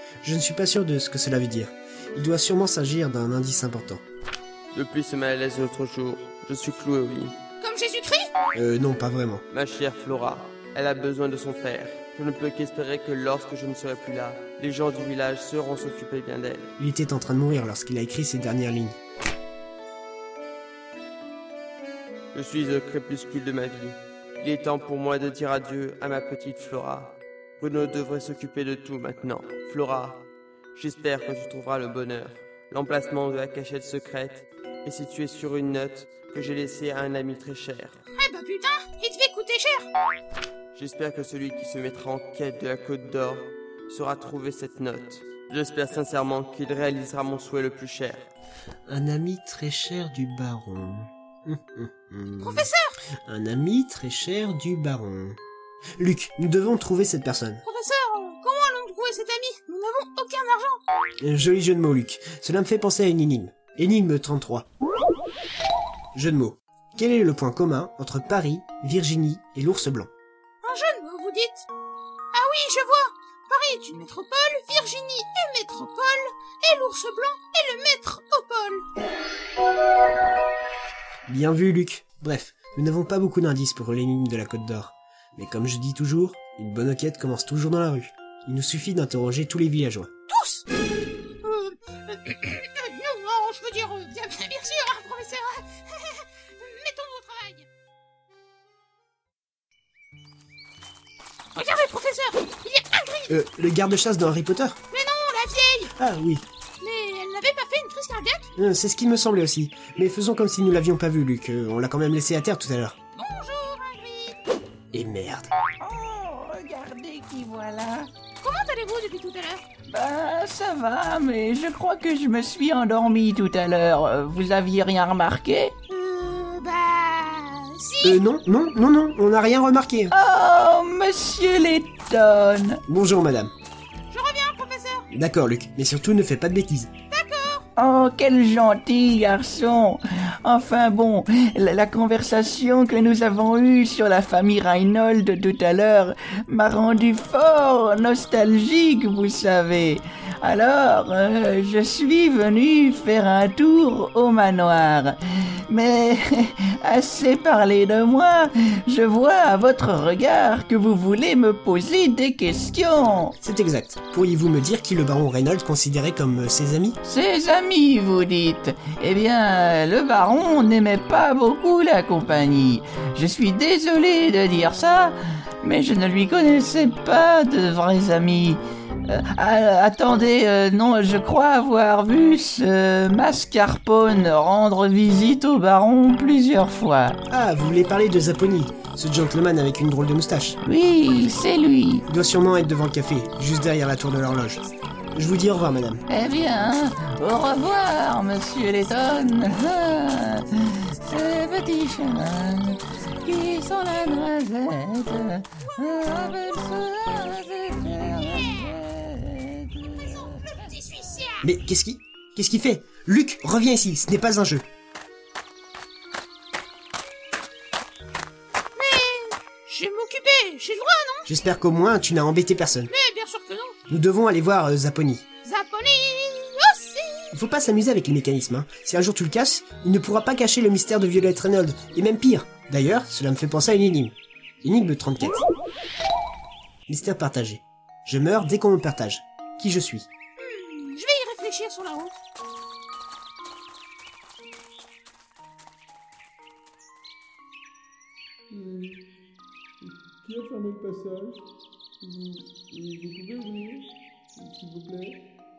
Je ne suis pas sûr de ce que cela veut dire. Il doit sûrement s'agir d'un indice important. Depuis ce malaise de l'autre jour, je suis cloué au lit. Comme Jésus-Christ Euh, non, pas vraiment. Ma chère Flora, elle a besoin de son père. Je ne peux qu'espérer que lorsque je ne serai plus là, les gens du village sauront s'occuper bien d'elle. Il était en train de mourir lorsqu'il a écrit ces dernières lignes. Je suis au crépuscule de ma vie. Il est temps pour moi de dire adieu à ma petite Flora. Bruno devrait s'occuper de tout maintenant. Flora, j'espère que tu trouveras le bonheur. L'emplacement de la cachette secrète est situé sur une note que j'ai laissée à un ami très cher. Ah bah putain, il devait coûter cher J'espère que celui qui se mettra en quête de la Côte d'Or saura trouver cette note. J'espère sincèrement qu'il réalisera mon souhait le plus cher. Un ami très cher du baron. Hum, hum, hum. Professeur Un ami très cher du baron. Luc, nous devons trouver cette personne. Professeur, euh, comment allons-nous trouver cet ami Nous n'avons aucun argent Euh, Joli jeu de mots, Luc. Cela me fait penser à une énigme. Énigme 33. Jeu de mots. Quel est le point commun entre Paris, Virginie et l'ours blanc Un jeune, vous vous dites Ah oui, je vois Paris est une métropole, Virginie est métropole, et l'ours blanc est le maître au pôle. Bien vu, Luc. Bref, nous n'avons pas beaucoup d'indices pour l'énigme de la Côte d'Or. Mais comme je dis toujours, une bonne enquête commence toujours dans la rue. Il nous suffit d'interroger tous les villageois. Euh, euh, non, non, je veux dire, euh, bien, bien, bien sûr, hein, professeur Mettons-nous au travail Regardez, professeur Il y a un gris Euh, le garde-chasse dans Harry Potter Mais non, la vieille Ah oui, Mais elle n'avait pas fait une crise cardiaque Euh, c'est ce qu'il me semblait aussi. Mais faisons comme si nous l'avions pas vu, Luc. Euh, on l'a quand même laissé à terre tout à l'heure. Bonjour, un gris Et merde. Oh, regardez qui voilà. Comment allez-vous hein, depuis tout à l'heure Bah, ça va, mais je crois que je me suis endormi tout à l'heure. Euh, Vous aviez rien remarqué Euh, bah... Si Euh, non, non, non, non, on n'a rien Euh. remarqué. Oh, monsieur Letton Bonjour, madame. Je reviens, professeur D'accord, Luc, mais surtout ne fais pas de bêtises. Oh, quel gentil garçon Enfin bon, la, la conversation que nous avons eue sur la famille Reinhold tout à l'heure m'a rendu fort nostalgique, vous savez. Alors, euh, je suis venu faire un tour au manoir. Mais assez parlé de moi, je vois à votre regard que vous voulez me poser des questions. C'est exact. Pourriez-vous me dire qui le baron Reynolds considérait comme euh, ses amis Ses amis, vous dites Eh bien, le baron n'aimait pas beaucoup la compagnie. Je suis désolé de dire ça, mais je ne lui connaissais pas de vrais amis. Euh, ah, attendez, euh, non, je crois avoir vu ce mascarpone rendre visite au baron plusieurs fois. Ah, vous voulez parler de Zapponi, ce gentleman avec une drôle de moustache. Oui, c'est lui. Il doit sûrement être devant le café, juste derrière la tour de l'horloge. Je vous dis au revoir, madame. Eh bien, au revoir, monsieur Letton. Ah, Ces petits chemins qui sont la noisette. Appelle ça des clairettes. Je suis sûr Mais qu'est-ce qui. Qu'est-ce qu'il fait Luc, reviens ici, ce n'est pas un jeu. Je vais m'occuper, j'ai le droit, non J'espère qu'au moins tu n'as embêté personne. Mais bien sûr que non Nous devons aller voir euh, Zapponi. Zaponi aussi Il faut pas s'amuser avec les mécanismes. Hein. Si un jour tu le casses, il ne pourra pas cacher le mystère de Violet Reynolds. Et même pire. D'ailleurs, cela me fait penser à une énigme. Énigme 34. Mystère partagé. Je meurs dès qu'on me partage. Qui je suis Je vais y réfléchir sur la route. Qui a fermé le passage vous, euh, vous pouvez ouvrir, s'il vous plaît